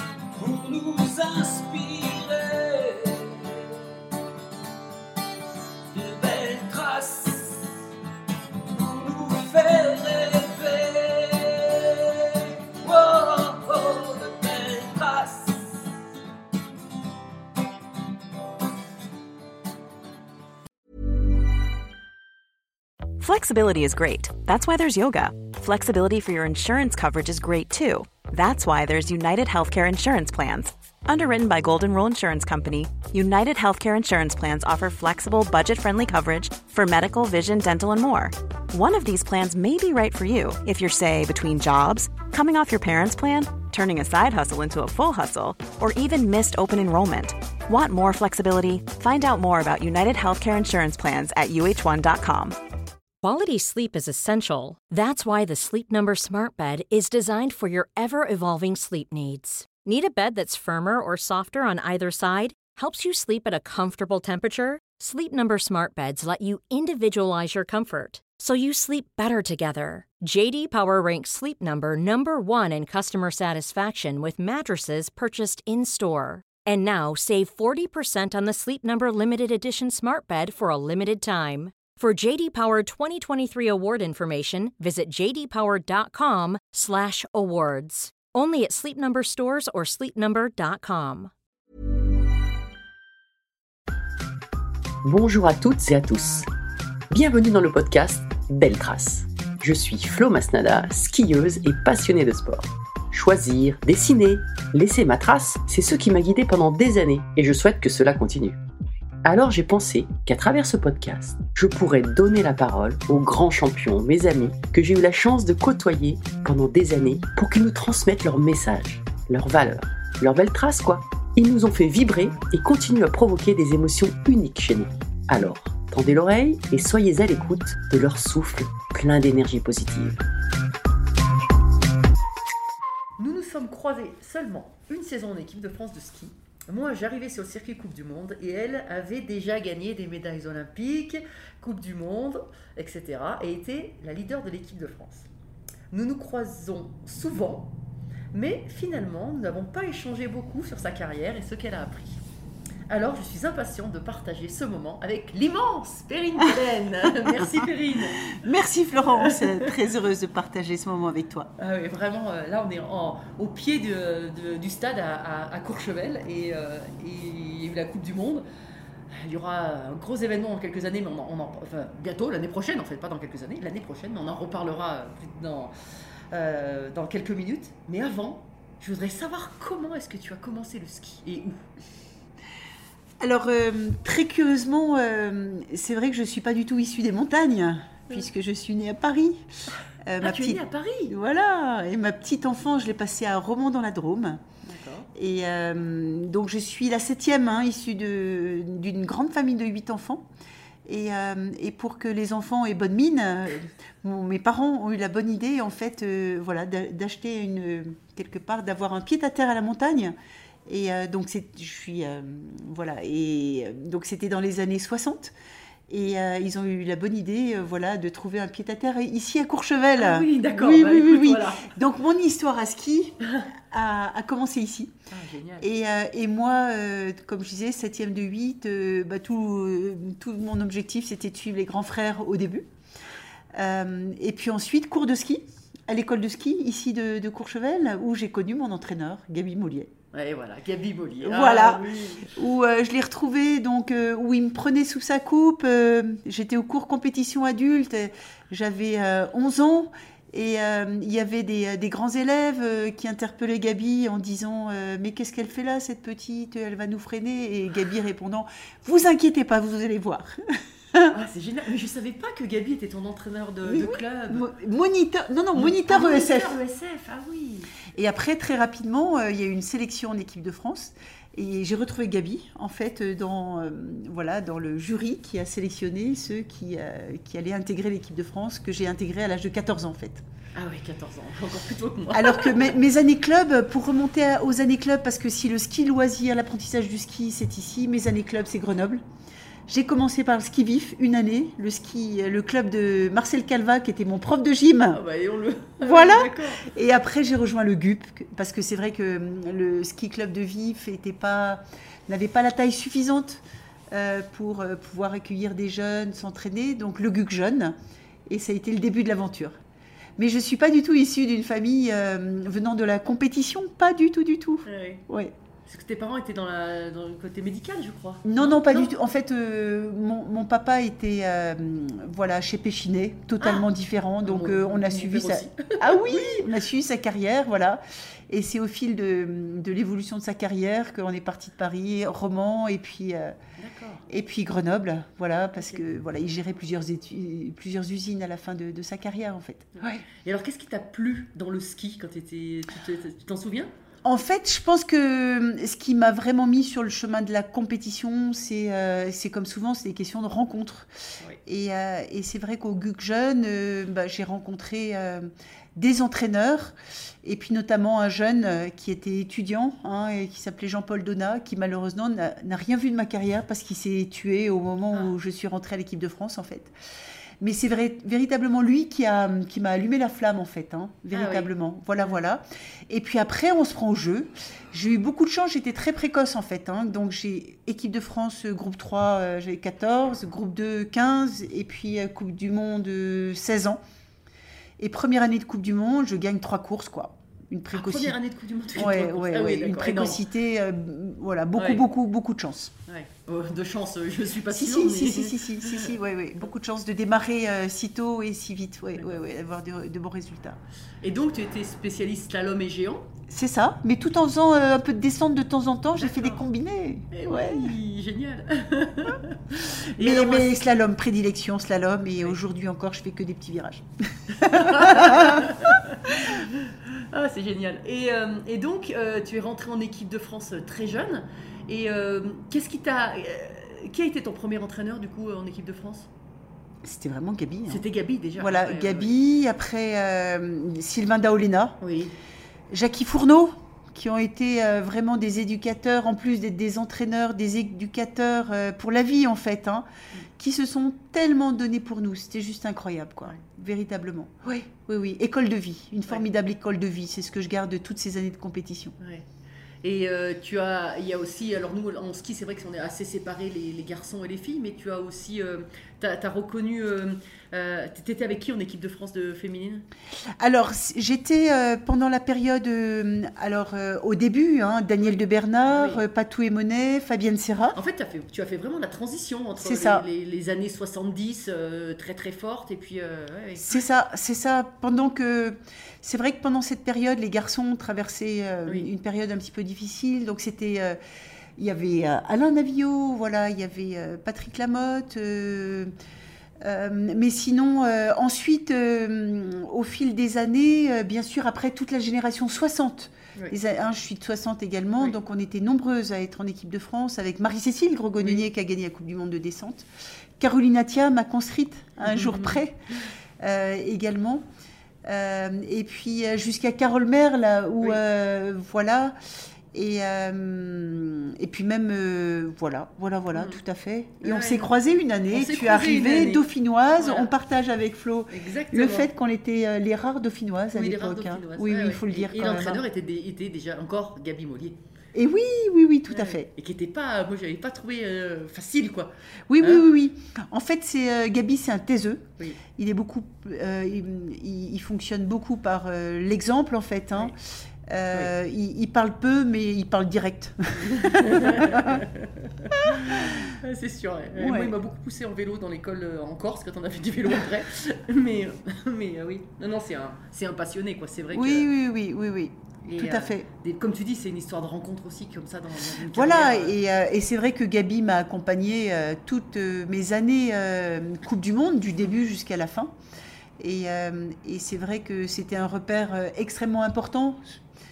de belles traces pour nous faire rêver. Oh, oh, de belles traces. Flexibility is great. That's why there's yoga. Flexibility for your insurance coverage is great too. That's why there's United Healthcare Insurance Plans. Underwritten by Golden Rule Insurance Company, United Healthcare Insurance Plans offer flexible, budget friendly coverage for medical, vision, dental, and more. One of these plans may be right for you if you're, say, between jobs, coming off your parents' plan, turning a side hustle into a full hustle, or even missed open enrollment. Want more flexibility? Find out more about United Healthcare Insurance Plans at uh1.com. Quality sleep is essential. That's why the Sleep Number Smart Bed is designed for your ever evolving sleep needs. Need a bed that's firmer or softer on either side? Helps you sleep at a comfortable temperature? Sleep Number Smart Beds let you individualize your comfort so you sleep better together. JD Power ranks Sleep Number number 1 in customer satisfaction with mattresses purchased in-store. And now save 40% on the Sleep Number limited edition Smart Bed for a limited time. For JD Power 2023 award information, visit jdpower.com/awards. Only at Sleep Number stores or sleepnumber.com. Bonjour à toutes et à tous. Bienvenue dans le podcast Belle Trace. Je suis Flo Masnada, skieuse et passionnée de sport. Choisir, dessiner, laisser ma trace, c'est ce qui m'a guidée pendant des années et je souhaite que cela continue. Alors j'ai pensé qu'à travers ce podcast, je pourrais donner la parole aux grands champions, mes amis, que j'ai eu la chance de côtoyer pendant des années pour qu'ils nous transmettent leurs messages, leurs valeurs, leurs belles traces quoi. Ils nous ont fait vibrer et continuent à provoquer des émotions uniques chez nous. Alors, tendez l'oreille et soyez à l'écoute de leur souffle plein d'énergie positive. Nous nous sommes croisés seulement une saison en équipe de France de ski. Moi, j'arrivais sur le circuit Coupe du Monde et elle avait déjà gagné des médailles olympiques, Coupe du Monde, etc. et était la leader de l'équipe de France. Nous nous croisons souvent, mais finalement, nous n'avons pas échangé beaucoup sur sa carrière et ce qu'elle a appris. Alors, je suis impatiente de partager ce moment avec l'immense Perrine Pérenne. Merci Perrine. Merci Florence, très heureuse de partager ce moment avec toi. Ah oui, vraiment, euh, là on est en- au pied de- de- du stade à, à- à Courchevel et, euh, et il y a eu la Coupe du Monde. Il y aura un gros événement dans quelques années, mais on en, on en- enfin, bientôt, l'année prochaine en fait, pas dans quelques années, l'année prochaine, mais on en reparlera dans, euh, dans quelques minutes. Mais avant, je voudrais savoir comment est-ce que tu as commencé le ski et où? Alors, euh, très curieusement, euh, c'est vrai que je ne suis pas du tout issue des montagnes, puisque je suis née à Paris. Euh, Ah, tu es née à Paris Voilà, et ma petite enfance, je l'ai passée à Romans dans la Drôme. D'accord. Et donc, je suis la septième, hein, issue d'une grande famille de huit enfants. Et, euh, et pour que les enfants aient bonne mine, euh, mon- mes parents ont eu la bonne idée, en fait, euh, voilà, d'a- d'acheter une quelque part, d'avoir un pied à terre à la montagne. Et euh, donc, je suis, euh, voilà, et euh, donc c'était dans les années 60. Et euh, ils ont eu la bonne idée, euh, voilà, de trouver un pied à terre ici à Courchevel. Ah oui, d'accord. Oui, Bah, oui, oui, écoute, oui. voilà. Donc, mon histoire à ski a, a commencé ici. Ah, génial. Et, euh, et moi, comme je disais, septième de 8, euh, bah, tout, tout mon objectif, c'était de suivre les grands frères au début. Et puis ensuite, cours de ski à l'école de ski ici de, de Courchevel, où j'ai connu mon entraîneur, Gabi Mollier. Et voilà, Gabi Bollier. Voilà. Ah, oui. Où euh, je l'ai retrouvé, donc, euh, où il me prenait sous sa coupe. euh, J'étais au cours compétition adulte, j'avais euh, 11 ans. Et il y avait des, des grands élèves qui interpellaient Gabi en disant Mais qu'est-ce qu'elle fait là, cette petite? Elle va nous freiner. Et Gabi répondant Vous inquiétez pas, vous allez voir. Ah, c'est génial. Mais je savais pas que Gabi était ton entraîneur de, Oui, de oui. club. Mo- Moniteur, non, non, moniteur Ah, ESF. Moniteur ESF, ah oui. Et après, très rapidement, euh, il y a eu une sélection en équipe de France. Et j'ai retrouvé Gabi, en fait, euh, dans, euh, voilà, dans le jury qui a sélectionné ceux qui, euh, qui allaient intégrer l'équipe de France, que j'ai intégré à l'âge de 14 ans, en fait. Ah oui, 14 ans, encore plus tôt que moi. Alors que mes, mes années club, pour remonter à- aux années club, parce que si le ski loisir, l'apprentissage du ski, c'est ici, mes années club, c'est Grenoble. J'ai commencé par le ski vif une année, le ski, le club de Marcel Calva qui était mon prof de gym. Ah bah, et on le... Voilà. Et après, j'ai rejoint le GUP parce que c'est vrai que hum, le ski club de Vif était pas, n'avait pas la taille suffisante euh, pour euh, pouvoir accueillir des jeunes, s'entraîner. Donc le GUC jeune. Et ça a été le début de l'aventure. Mais je suis pas du tout issue d'une famille euh, venant de la compétition, pas du tout, du tout. Ouais. Ouais. Parce que tes parents étaient dans, la, dans le côté médical, je crois. Non, non, pas du tout. En fait, euh, mon, mon papa était euh, voilà, chez Péchinet, totalement différent. Donc, Mon- euh, on a suivi sa... aussi. Ah oui, on a suivi sa carrière, voilà. Et c'est au fil de, de l'évolution de sa carrière qu'on est parti de Paris, Romans, et puis, et puis Grenoble, voilà, parce Ok. que voilà, il gérait plusieurs, plusieurs usines à la fin de, de sa carrière, en fait. Ouais. Et alors, qu'est-ce qui t'a plu dans le ski quand te- tu t'en souviens? En fait, je pense que ce qui m'a vraiment mis sur le chemin de la compétition, c'est euh, comme souvent, c'est des questions de rencontres. Oui. Et, euh, et c'est vrai qu'au GUC Jeune, euh, bah, j'ai rencontré des entraîneurs, et puis notamment un jeune qui était étudiant, hein, et qui s'appelait Jean-Paul Donat, qui malheureusement n'a n'a rien vu de ma carrière parce qu'il s'est tué au moment Ah. où je suis rentrée à l'équipe de France, en fait. Mais c'est véritablement lui qui a qui m'a allumé la flamme en fait, hein, oui. véritablement. Voilà, voilà. Et puis après, on se prend au jeu. J'ai eu beaucoup de chance, j'étais très précoce en fait. hein. Donc j'ai équipe de France, euh, groupe 3, euh, j'avais 14, groupe 2, 15, et puis euh, Coupe du Monde, euh, 16 ans. Et première année de Coupe du Monde, je gagne trois courses, quoi. Une Ah, précocité. Première année de Coupe du Monde. Ouais, ouais, Ah oui, une précocité, euh, voilà, beaucoup, Ouais. beaucoup, beaucoup de chance. Ouais. Oh, de chance, euh, je suis pas Si, sûre. si, mais- si, si, si, si, si, ouais, ouais. beaucoup de chance de démarrer euh, si tôt et si vite, ouais, ouais, ouais, d'avoir de, de bons résultats. Et donc, tu étais spécialiste slalom et géant? C'est ça, mais tout en faisant euh, un peu de descente de temps en temps, j'ai fait des combinés. Eh Ouais. oui, génial. Et Mais, alors, mais slalom, prédilection slalom, et aujourd'hui encore, je fais que des petits virages. Ah, c'est génial. Et, euh, et donc, euh, tu es rentré en équipe de France euh, très jeune. Et euh, qu'est-ce qui t'a. euh, qui a été ton premier entraîneur, du coup, en équipe de France? C'était vraiment Gabi. hein. C'était Gabi, déjà. Voilà, Gabi, après euh, Sylvain Daolena. Oui. Jackie Fourneau, qui ont été euh, vraiment des éducateurs, en plus d'être des entraîneurs, des éducateurs pour la vie en fait, hein, qui se sont tellement donnés pour nous. C'était juste incroyable, quoi, Ouais. véritablement. Oui, oui, oui. École de vie, une formidable école de vie. C'est ce que je garde de toutes ces années de compétition. Ouais. Et euh, tu as, il y a aussi, alors nous en ski, c'est vrai qu'on est assez séparés les, garçons et les filles, mais tu as aussi, euh, tu as, reconnu, euh, euh, t'étais avec qui en équipe de France de féminine? Alors, j'étais euh, pendant la période, euh, alors au début, hein, Daniel de Bernard, Oui. Patou et Monet, Fabienne Serra. En fait, tu as fait vraiment la transition entre les, ça. Les, les années 70 euh, très très fortes et puis ouais. C'est ça, c'est ça. Pendant que c'est vrai que pendant cette période, les garçons traversaient euh, Oui. une période un petit peu difficile. Donc c'était, il y avait euh, Alain Navillot, voilà, il y avait euh, Patrick Lamotte. euh, mais sinon, euh, ensuite, euh, au fil des années, bien sûr, après toute la génération 60, Oui. les hein, je suis de 60 également, Oui. donc on était nombreuses à être en équipe de France avec Marie-Cécile Grogonier qui a gagné la Coupe du Monde de descente, Caroline Atia m'a construite à un jour Mhm. près également. Et puis jusqu'à Carole Mer, là où, voilà. Et, euh, et puis même, euh, voilà, voilà, voilà, Mhm. tout à fait. Et on s'est croisés une année. Tu es arrivée dauphinoise. Voilà. On partage avec Flo Exactement. le fait qu'on était euh, les rares dauphinoises à Oui, l'époque. hein. Oui, oui, ouais. il faut le dire Et, l'entraîneur hein. était, était déjà encore Gabi Mollier. Et oui, oui, oui, tout à fait. Et qui était pas, moi j'avais pas trouvé euh, facile quoi. Oui, Hein oui, oui, oui. En fait, c'est euh, Gabi, c'est un taiseux. Oui. Il est beaucoup, euh, il, fonctionne beaucoup par l'exemple en fait. hein. Euh, il, il parle peu, mais il parle direct. C'est sûr. ouais. Moi, il m'a beaucoup poussé en vélo dans l'école euh, en Corse quand on a fait du vélo après. mais mais euh, oui, non, non, c'est un, c'est un passionné quoi. C'est vrai Oui, que. oui, oui, oui, oui. et, Tout euh, à fait. des- comme tu dis, c'est une histoire de rencontre aussi comme ça dans, dans une Voilà, et, euh, et c'est vrai que Gabi m'a accompagnée euh, toutes mes années Coupe du Monde, du début jusqu'à la fin. Et, et c'est vrai que c'était un repère extrêmement important.